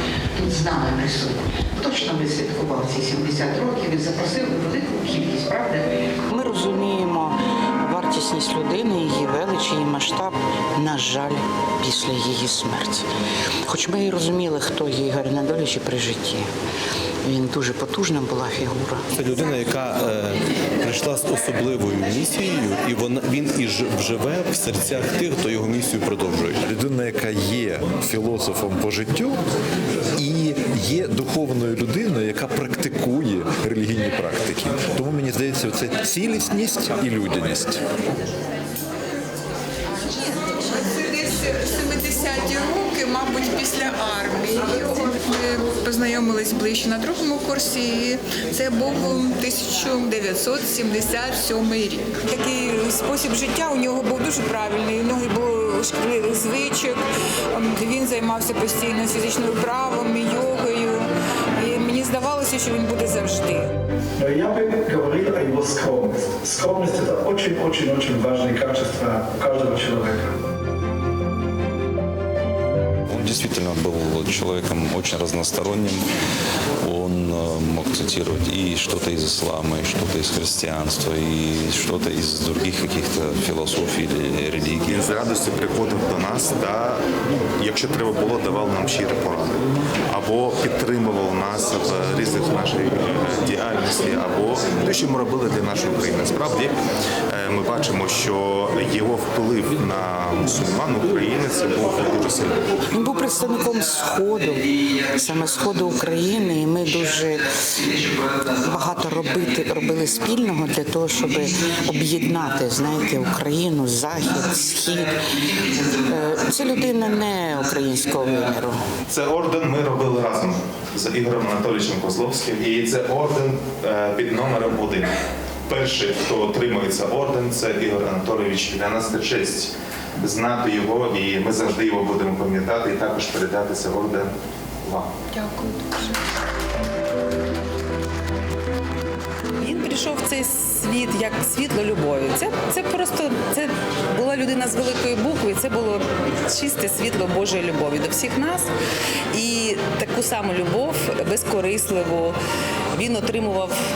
тут з нами присутній. Точно ми святкував ці 70 років і запросив велику кількість, правда? Ми розуміємо вартісність людини, її велич, її масштаб, на жаль, після її смерті. Хоч ми і розуміли, хто є Ігор Анатолійович при житті. Він дуже потужна була фігура. Це людина, яка е, прийшла з особливою місією, і вона він і ж- вживе в серцях тих, хто його місію продовжує. людина, яка є філософом по життю, і є духовною людиною, яка практикує релігійні практики. Тому мені здається, це цілісність і людяність. Це десь 70-ті роки, мабуть, після армії. Ми познайомились ближче на другому курсі. і Це був 1977 рік. Такий спосіб життя у нього був дуже правильний. У нього було шкідливих звичок. Ем, він займався постійно фізичною правом йогою. І мені здавалося, що він буде завжди. Я би говорил о его скромности. Скромность – это очень-очень-очень качество у каждого человека. Действительно был человеком очень разносторонним. Он мог цитировать и что-то из ислама, и что-то из христианства, и что-то из других каких-то философий или религий. Він з радістю приходив до нас та, ну, якщо треба було, давав нам щирі поради. Або підтримував нас в різних нашій е, діяльності, або те, що ми робили для нашої України. Справді е, ми бачимо, що його вплив на мусульман України це був дуже сильний. Він був представником Сходу, саме Сходу України, і ми дуже багато робити, робили спільного для того, щоб об'єднати, знаєте, Україну, Захід, Схід. Е, Це людина не українського виміру. Це орден ми робили разом з Ігорем Анатолійовичем Козловським, і це орден е, під номером один. Перший, хто отримує цей орден, це Ігор Анатолійович. Для нас це честь знати його, і ми завжди його будемо пам'ятати і також передати цей орден вам. Дякую дуже. Цей світ як світло любові. Це, це просто це була людина з великої букви. Це було чисте світло Божої любові до всіх нас. І таку саму любов, безкорисливу, він отримував